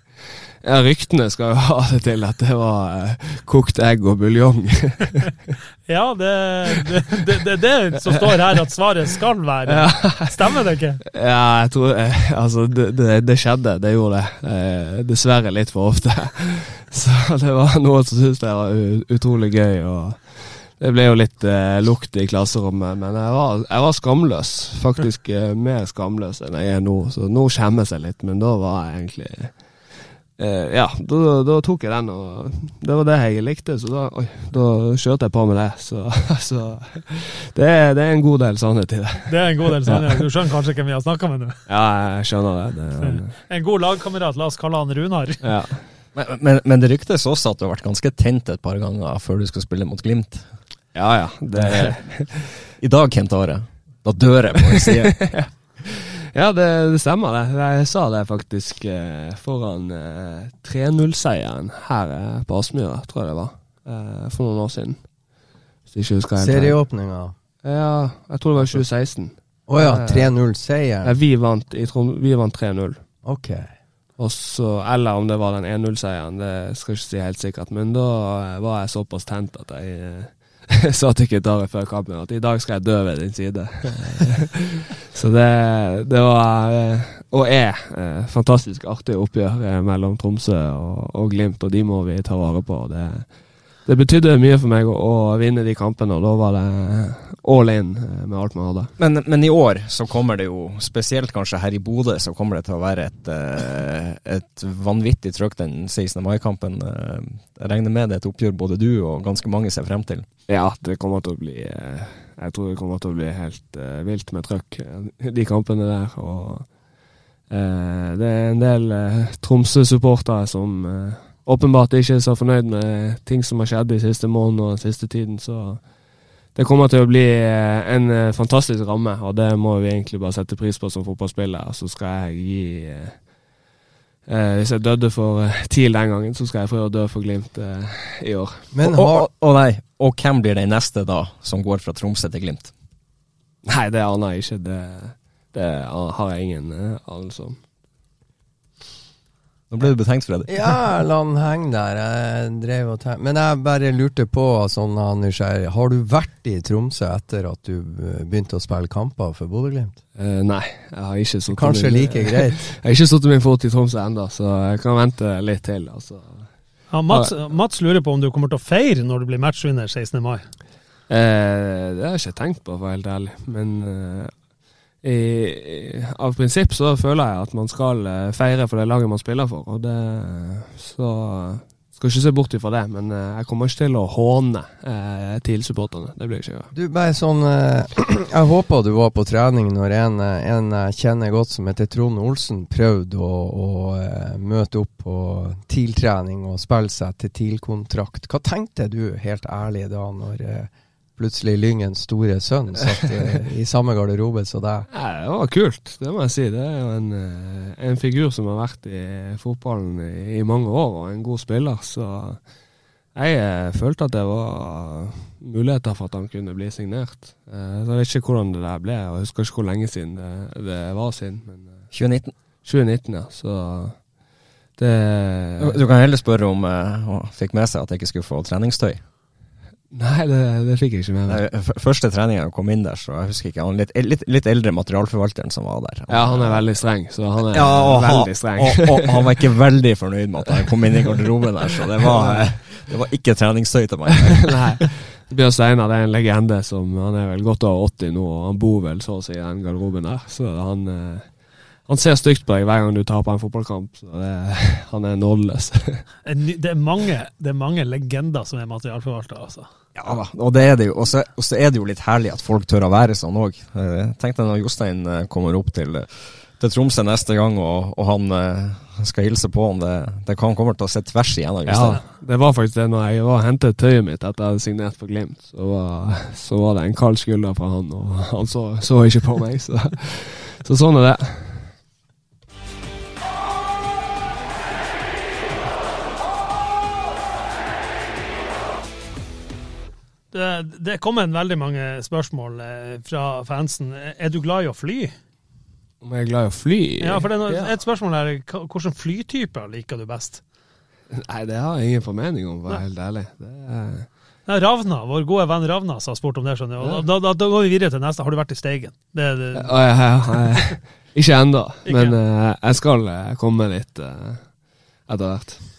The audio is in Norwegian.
Ja, ryktene skal jo ha det til at det var eh, kokt egg og buljong. Ja, det det, det, det, som står her at svaret skal være. Stemmer det ikke? ja, jeg tror eh, Altså, det, det, det skjedde. Det gjorde det. Eh, dessverre litt for ofte. Så det var noen som syntes det var utrolig gøy. og det ble jo litt eh, lukt i klasserommet, men jeg var, jeg var skamløs. Faktisk eh, mer skamløs enn jeg er nå. Så nå skjemmes jeg litt, men da var jeg egentlig eh, Ja, da, da tok jeg den, og det var det jeg likte, så da, oi, da kjørte jeg på med det. Så, så det, er, det er en god del sannhet i det. Det er en god del sannhet. Du skjønner kanskje hvem vi har snakka med nå? Ja, jeg skjønner det. det er, En god lagkamerat, la oss kalle han Runar. ja. Men, men, men det ryktes også at du har vært ganske tent et par ganger før du skal spille mot Glimt. ja, ja. Det, I dag, Kent Are, da dør jeg på en side. Ja, det, det stemmer, det. Jeg sa det faktisk eh, foran eh, 3-0-seieren her eh, på Aspmyra, tror jeg det var, eh, for noen år siden. Serieåpninga. Ja, jeg tror det var 2016. Å ja, Eh, 3-0-seier. Ja, vi vant, vant 3-0. Ok. Også, eller om det var den 1-0-seieren, det skal jeg ikke si helt sikkert. Men da eh, var jeg såpass tent at jeg eh, sa til Kitare før kampen at i dag skal jeg dø ved din side. så det, det var, eh, og er, eh, fantastisk artig oppgjør eh, mellom Tromsø og, og Glimt, og de må vi ta vare på. Det, det betydde mye for meg å, å vinne de kampene, og da var det all in eh, med alt man hadde. Men, men i år så kommer det jo, spesielt kanskje her i Bodø, så kommer det til å være et, eh, et vanvittig trøkk den 16. mai-kampen. Eh, Jeg regner med det er et oppgjør både du og ganske mange ser frem til. Ja, det kommer til å bli eh, Jeg tror det kommer til å bli helt eh, vilt med trøkk, eh, de kampene der. Og eh, det er en del eh, Tromsø-supportere som eh, åpenbart ikke er så fornøyd med ting som har skjedd de siste månedene og den siste tiden, så det kommer til å bli eh, en eh, fantastisk ramme, og det må vi egentlig bare sette pris på som fotballspiller. Så skal jeg gi eh, eh, Hvis jeg døde for TIL den gangen, så skal jeg prøve å dø for Glimt eh, i år. Men og, har, og, og, nei, og hvem blir den neste da, som går fra Tromsø til Glimt? Nei, det aner jeg ikke. Det, det har jeg ingen anelse om. Nå ble du betenkt, Freddy. ja, la han henge der. Jeg drev og tenkte Men jeg bare lurte på, sånn nysgjerrig, har du vært i Tromsø etter at du eh, begynte å spille kamper for Bodø-Glimt? Uh, nei, jeg har ikke satt Kanskje min, like greit. Jeg har ikke satt min fot i Tromsø ennå, så jeg kan vente litt til. Altså. Ja, Mats, Mats lurer på om du kommer til å feire når du blir matchvinner 16. mai. Uh, det har jeg ikke tenkt på, for å være helt ærlig. Men eh, i, av prinsipp så føler jeg at man skal eh, feire for det laget man spiller for. Og det, så skal ikke se bort ifra det, men eh, jeg kommer ikke til å håne eh, TIL-supporterne. Det blir ikke gjøre. Du, bare sånn eh, Jeg håper du var på trening når en, eh, en jeg kjenner godt som heter Trond Olsen, prøvde å, å møte opp på TIL-trening og spille seg til TIL-kontrakt. Hva tenkte du helt ærlig da, når eh, plutselig Lyngens store sønn satt i, i samme garderobe som deg? Det var kult, det må jeg si. Det er jo en, eh, en figur som har vært i fotballen i, i mange år, og en god spiller. Så jeg eh, følte at det var muligheter for at han kunne bli signert. Eh, så jeg vet ikke hvordan det der ble, og jeg husker ikke hvor lenge siden det, det var siden. Men eh, 2019. 2019, ja. Så det Du, kan heller spørre om eh, han fikk med seg at jeg ikke skulle få treningstøy. Nei, det, det fikk jeg ikke med meg. Første treninga kom inn der, så jeg husker ikke Han litt, litt, litt eldre materialforvalteren som var der. Ja, han er veldig streng, så han er Ja, og, han, veldig streng. og, og han var ikke veldig fornøyd med at jeg kom inn i garderoben der, så det var, det var ikke treningstøy til meg. Nei. Bjørn Steinar er en legende som Han er vel godt over 80 nå, og han bor vel så å si i den garderoben der. Så han, eh, han ser stygt på deg hver gang du taper en fotballkamp. Så det, han er nådeløs. Det er mange, det er mange legender som er materialforvaltere, altså. Ja da, og det er det jo. Og så og så er det jo litt herlig at folk tør å være sånn òg. Tenk deg når Jostein eh, kommer opp til, til Tromsø neste gang, og, og han eh, skal hilse på han. Det, det kan komme til å se tvers igjennom Ja, det var faktisk det når jeg var hentet tøyet mitt etter jeg hadde signert for Glimt. Så var, så var det en kald skulder fra han, og han så, så ikke på meg. Så, så sånn er det. Det, er kom en veldig mange spørsmål eh, fra fansen. Er du glad i å fly? Om jeg er glad i å fly? Ja, for det er et spørsmål er Hvilken hvilke flytyper liker du best? Nei, det har jeg ingen formening om, for å være helt ærlig. Det er... Nei, Ravna, vår gode venn Ravna, som har spurt om det. skjønner. Og da, da, da går vi videre til neste. Har du vært i Steigen? Det, det, ja, ja, ja. Ikke ennå, men uh, jeg skal eh, komme litt uh, etter hvert.